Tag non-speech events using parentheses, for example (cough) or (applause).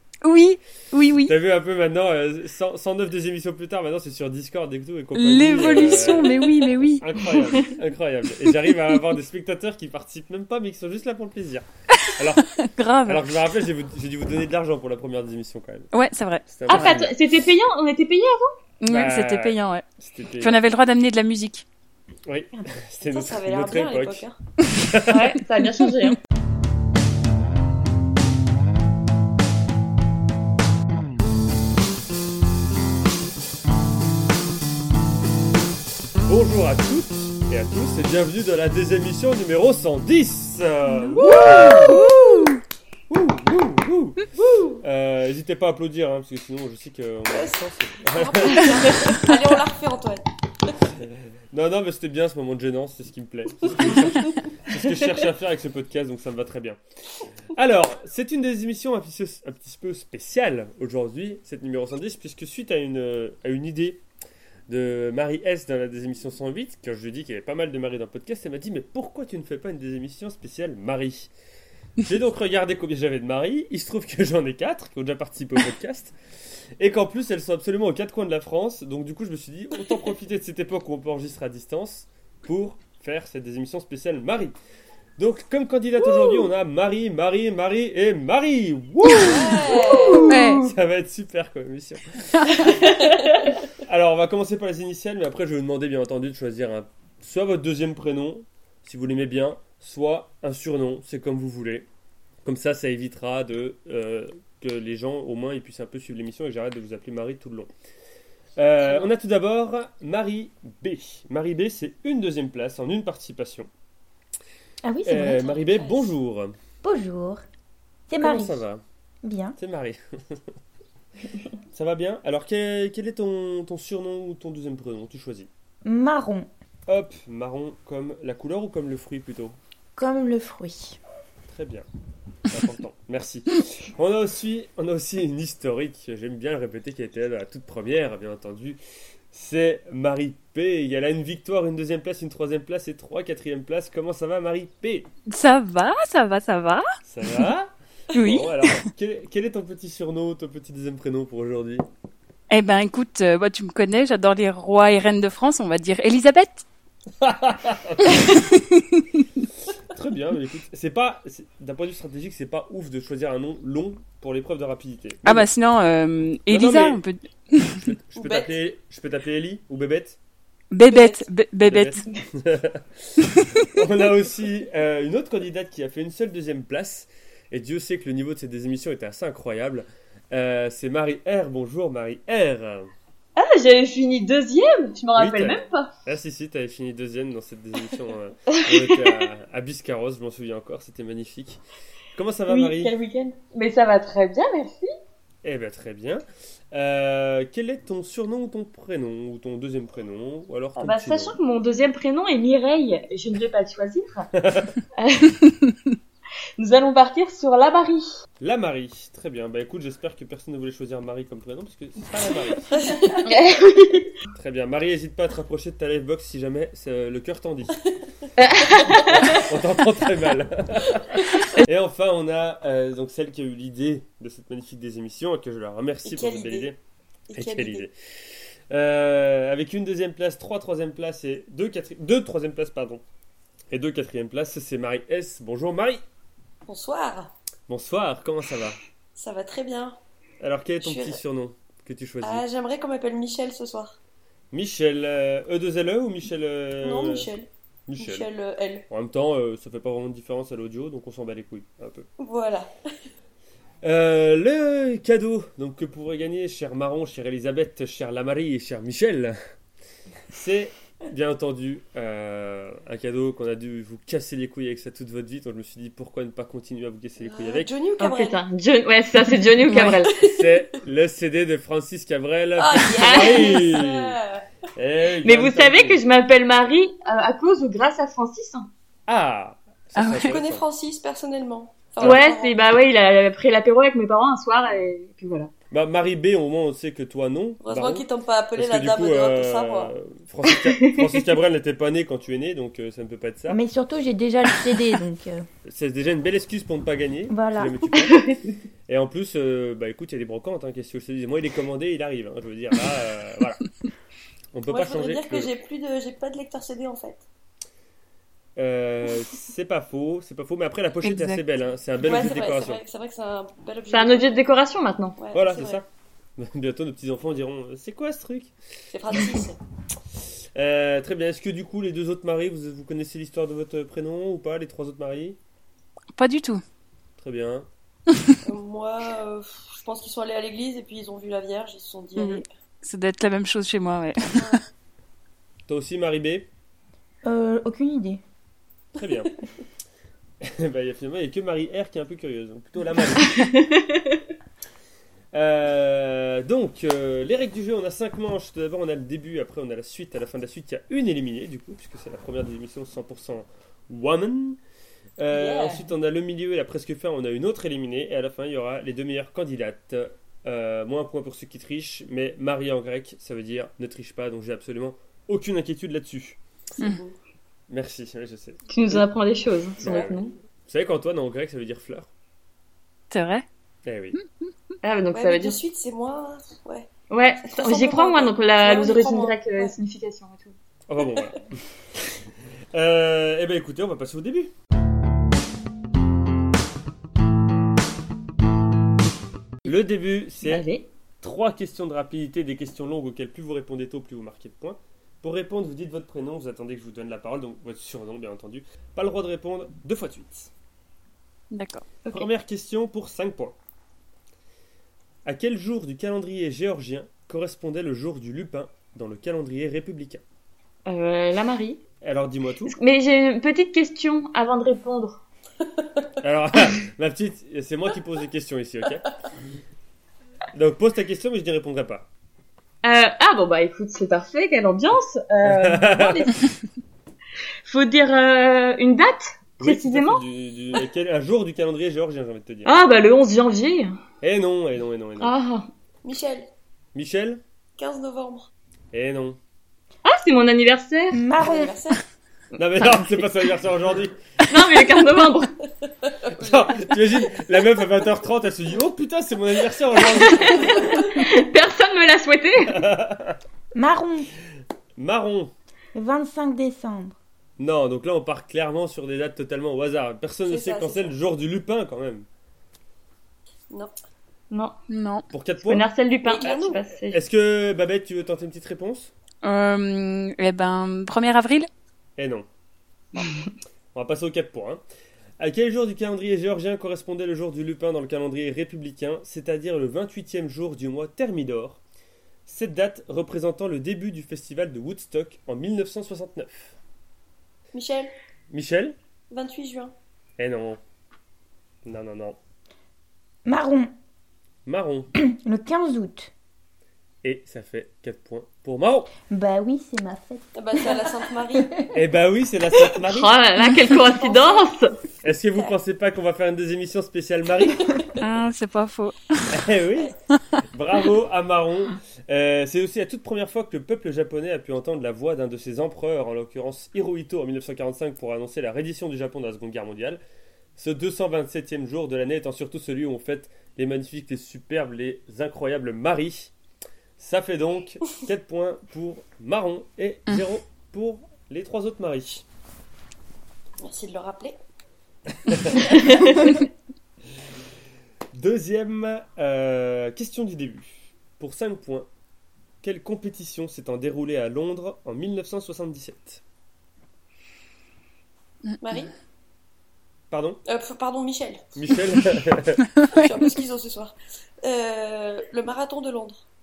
Oui, oui, oui. T'as vu un peu maintenant, euh, 100 109 des émissions plus tard, maintenant c'est sur Discord et tout. et compagnie, L'évolution, euh, mais oui, mais (laughs) oui. Incroyable, incroyable. Et j'arrive à avoir des spectateurs qui participent même pas, mais qui sont juste là pour le plaisir. Alors, Ah Grave. alors que je me rappelle, j'ai vous- j'ai dû vous donner de l'argent pour la première des émissions quand même. Ouais, c'est vrai. C'était Ah, impressionnant. attends, c'était payant On était payé Ouais, Bah, C'était payant, ouais. C'était Puis on avait le droit d'amener de la musique. oui, c'était avant notre, Ça avait l'air notre bien à époque. l'époque. hein. ouais, ça a bien changé. Hein. Bonjour à toutes et à tous et bienvenue dans la deuxième émission numéro 110. Euh, Ouh, ouh, ouh. Euh, N'hésitez pas à applaudir hein, parce que sinon je sais qu'on a la chance. Allez, on la refait, Antoine. Non, non, mais c'était bien ce moment de gênance, c'est ce qui me plaît. C'est ce que, je cherche- c'est ce que je cherche à faire avec ce podcast, donc ça me va très bien. Alors, c'est une des émissions un petit, un petit peu spéciale aujourd'hui, cette numéro 110, puisque suite à une, à une idée de Marie S dans la des émissions 108, quand je lui ai dit qu'il y avait pas mal de Marie dans le podcast, elle m'a dit Mais pourquoi tu ne fais pas une des émissions spéciale Marie J'ai donc regardé combien j'avais de Marie, il se trouve que j'en ai 4 qui ont déjà participé au podcast. Et qu'en plus, elles sont absolument aux quatre coins de la France. Donc, du coup, je me suis dit, autant profiter de cette époque où on peut enregistrer à distance pour faire cette des émissions spéciales Marie. Donc, comme candidate aujourd'hui, on a Marie, Marie, Marie et Marie. Wouh Ouais. (laughs) Ça va être super comme émission. Alors, on va commencer par les initiales, mais après, je vais vous demander, bien entendu, de choisir un- soit votre deuxième prénom, si vous l'aimez bien, soit un surnom, c'est comme vous voulez. Comme ça, ça évitera de, euh, que les gens, au moins, ils puissent un peu suivre l'émission et que j'arrête de vous appeler Marie tout le long. Euh, on a tout d'abord Marie B. Marie B, c'est une deuxième place en une participation. Ah oui, Euh, Marie B, bonjour. Bonjour. C'est Comment Marie. ça va Bien. C'est Marie. (laughs) Ça va bien Alors, quel, quel est ton, ton surnom ou ton deuxième prénom Tu choisis. Marron, Hop, marron comme la couleur ou comme le fruit plutôt comme le fruit. Très bien. C'est important. (laughs) Merci. On a, aussi, on a aussi une historique, j'aime bien le répéter, qui a été là dans la toute première, bien entendu. C'est Marie P. Il y a là une victoire, une deuxième place, une troisième place et trois quatrième places. Comment ça va, Marie P Ça va, ça va, ça va. Ça va Oui. Bon, alors, quel, quel est ton petit surnom, ton petit deuxième prénom pour aujourd'hui Eh ben, écoute, euh, moi, tu me connais, j'adore les rois et reines de France, on va dire Elisabeth. Très bien, mais écoute, c'est pas, c'est- d'un point de vue stratégique, c'est pas ouf de choisir un nom long pour l'épreuve de rapidité. Ah bah, sinon, euh, Elisa, mais- on peut... je peux- je Ou peux Bête. t'appeler, je peux t'appeler Ellie ou Bébête. Bébête, bé- Bébête. (laughs) On a aussi euh, une autre candidate qui a fait une seule deuxième place, et Dieu sait que le niveau de cette émission était assez incroyable. Euh, c'est Marie R. Bonjour Marie R. Ah, j'avais fini deuxième, je m'en Oui, rappelle t'as- même pas. Ah si si, t'avais fini deuxième dans cette émission. euh, on était à, à Biscarros, je m'en souviens encore, c'était magnifique. Comment ça va oui, Marie quel week-end. Mais ça va très bien, merci. Eh ben très bien. Euh, quel est ton surnom ou ton prénom ou ton deuxième prénom ou alors ton Ah bah, petit nom sachant que mon deuxième prénom est Mireille, je ne vais pas (laughs) le choisir. Euh, Nous allons partir sur la Marie. La Marie. Très bien. Bah écoute, j'espère que personne ne voulait choisir Marie comme prénom parce que c'est pas la Marie. très bien. Marie, n'hésite pas à te rapprocher de ta livebox si jamais euh, le cœur t'en dit. on t'entend très mal. et enfin, on a euh, donc celle qui a eu l'idée de cette magnifique des émissions et que je la remercie Et pour quelle cette belle idée. idée. Et quelle idée. Euh, avec une deuxième place, trois troisième places et deux, quatri- deux troisième places, pardon. Et deux quatrième places, c'est Marie S. Bonjour Marie. Bonsoir. Bonsoir, comment ça va Ça va très bien. Alors quel est ton Je suis petit ra- surnom que tu choisis Ah, j'aimerais qu'on m'appelle Michel ce soir. Michel euh, E2LE ou Michel euh, Non, Michel. Michel. Michel euh, L. En même temps, euh, ça fait pas vraiment de différence à l'audio, donc on s'en bat les couilles un peu. Voilà. Euh, le cadeau donc, que pourrait gagner, cher Marron, chère Elisabeth, chère Lamarie et cher Michel, c'est bien entendu euh, un cadeau qu'on a dû vous casser les couilles avec ça toute votre vie. Donc je me suis dit pourquoi ne pas continuer à vous casser les couilles Euh, avec. Johnny ou Oh Cabrel putain, John... ouais, ça c'est Johnny ou Cabrel. C'est le CD de Francis Cabrel. (laughs) Ah, Marie. yes Euh, Eh, il y Mais a vous un savez cadeau. que je m'appelle Marie euh, à cause ou grâce à Francis. hein. Ah Ah Ça, c'est Je connais Ah intéressant. Francis personnellement. Enfin, ouais, c'est bah ouais, il a pris l'apéro avec mes parents un soir et puis voilà. Bah, Marie B, au moins, on sait que toi, non. Heureusement Baron. qu'ils t'ont pas appelé Parce la que du dame coup, de euh, ça, moi. Francis, Ca- Francis Cabrel n'était pas né quand tu es né, donc euh, ça ne peut pas être ça. Mais surtout, j'ai déjà le (laughs) CD, donc euh, C'est déjà une belle excuse pour ne pas gagner. Voilà. si jamais tu perds. Et en plus, euh, bah écoute, il y a des brocantes, hein, qu'est-ce que je te dis Moi, il est commandé, il arrive. hein, je veux dire, là, euh, voilà. On peut Moi, pas je changer. voudrais dire que le- j'ai plus de, j'ai pas de lecteur CD en fait. Euh, c'est pas faux, c'est pas faux. Mais après, la pochette est Exact. assez belle. hein, C'est un bel ouais, objet de c'est vrai, c'est décoration. vrai, c'est vrai que c'est un bel objet. C'est un objet de décoration maintenant. Ouais, Voilà, c'est vrai. ça. (laughs) Bientôt, nos petits enfants diront euh, C'est quoi ce truc C'est Francis. Euh, Très bien. Est-ce que du coup, les deux autres maris, vous, vous connaissez l'histoire de votre prénom ou pas Les trois autres maris Pas du tout. Très bien. Euh, (laughs) Moi, euh, je pense qu'ils sont allés à l'église et puis ils ont vu la Vierge, ils se sont dit Mhm. allez. Ça doit être la même chose chez (laughs) moi, ouais. Toi aussi, Marie B euh, aucune idée. Très bien. bah, il y a finalement, il n'y a que Marie R qui est un peu curieuse, donc plutôt la Marie. Euh, donc, euh, les règles du jeu, on a 5 manches. Tout d'abord, on a le début, après, on a la suite. À la fin de la suite, il y a une éliminée, du coup, puisque c'est la première des émissions 100% Woman. Euh, Yeah. Ensuite, on a le milieu et la presque fin, on a une autre éliminée. Et à la fin, il y aura les deux meilleures candidates. Euh, moins un point pour ceux qui trichent, mais Marie en grec, ça veut dire ne triche pas, donc j'ai absolument aucune inquiétude là-dessus. C'est Mhm. beau. Merci, oui, je sais. Vous Tu nous apprends des choses hein, sur Ouais. notre nom. savez qu'Antoine en grec, ça veut dire fleur. C'est vrai Eh oui. Ah bah, donc Ouais, ça mais veut de dire. suite, c'est moi. Ouais. Ouais, Ça ressemble j'y crois pas, moi quoi. donc la Ouais, les j'y origines crois, moi. grecques, euh, Ouais. signification et tout. Enfin bon, voilà. Euh, eh ben écoutez, on va passer au début. Le début, c'est Bah, Allez. trois questions de rapidité, des questions longues auxquelles plus vous répondez tôt, plus vous marquez de points. Pour répondre, vous dites votre prénom, vous attendez que je vous donne la parole, donc votre surnom, bien entendu. Pas le droit de répondre deux fois de suite. D'accord. Ok. Première question pour 5 points. À quel jour du calendrier géorgien correspondait le jour du lupin dans le calendrier républicain Euh, la Marie. Alors dis-moi tout. Mais j'ai une petite question avant de répondre. Alors, (laughs) ma petite, c'est moi qui pose les questions ici, ok Donc, pose ta question, mais je n'y répondrai pas. Euh, ah bon bah écoute c'est parfait quelle ambiance. Euh, non, mais- Faut dire euh, une date Oui, précisément. tout à fait, du- du- quel- un jour du calendrier géorgien, j'ai envie de te dire. Ah bah le 11 janvier. Eh non, eh non, eh non, eh non. Ah Michel, Michel 15 novembre. Eh non. ah c'est mon anniversaire. Ah, Bon Marron. anniversaire. Non, mais non, c'est pas son anniversaire (laughs) aujourd'hui. Non mais le 15 (laughs) novembre. Genre, T'imagines, la meuf à 20h30, elle se dit Oh putain, c'est mon anniversaire aujourd'hui. Personne me l'a souhaité. Marron. Marron. 25 décembre. Non, donc là, on part clairement sur des dates totalement au hasard. Personne ne C'est sait ça, quand c'est c'est ça. le jour du lupin, quand même. Non. Non. Non. Pour 4 Bon. points. Marcel Lupin. Mais Ah, je sais non. pas si c'est- Est-ce que Babette, tu veux tenter une petite réponse Euh, eh ben, 1er avril Eh non. (laughs) On va passer au 4 points. hein. À quel jour du calendrier géorgien correspondait le jour du lupin dans le calendrier républicain, c'est-à-dire le 28e jour du mois Thermidor Cette date représentant le début du festival de Woodstock en 1969. Michel, Michel 28 juin. Eh non. Non, non, non. Marron. Marron. Le 15 août. Et ça fait 4 points pour Marron. Bah oui, c'est ma fête. Ah bah, c'est à la Sainte (laughs) Marie. Eh bah oui, c'est la Sainte Marie. Oh là là quelle coïncidence. Est-ce que vous pensez pas qu'on va faire une des émissions spéciales Marie Ah, c'est pas faux. Eh oui Bravo à Marron Euh, C'est aussi la toute première fois que le peuple japonais a pu entendre la voix d'un de ses empereurs, en l'occurrence Hirohito en 1945 pour annoncer la reddition du Japon dans la Seconde Guerre mondiale. Ce 227e jour de l'année étant surtout celui où on fête les magnifiques, les superbes, les incroyables maris. Ça fait donc 4 points pour Marron et 0 pour les trois autres maris. Merci de le rappeler. Deuxième euh, question du début. Pour 5 points, quelle compétition s'étant déroulée à Londres en 1977 Mhm. Marie Pardon Euh, pf- Pardon, Michel. Michel Je suis un peu schizo ce soir. Euh, le marathon de Londres.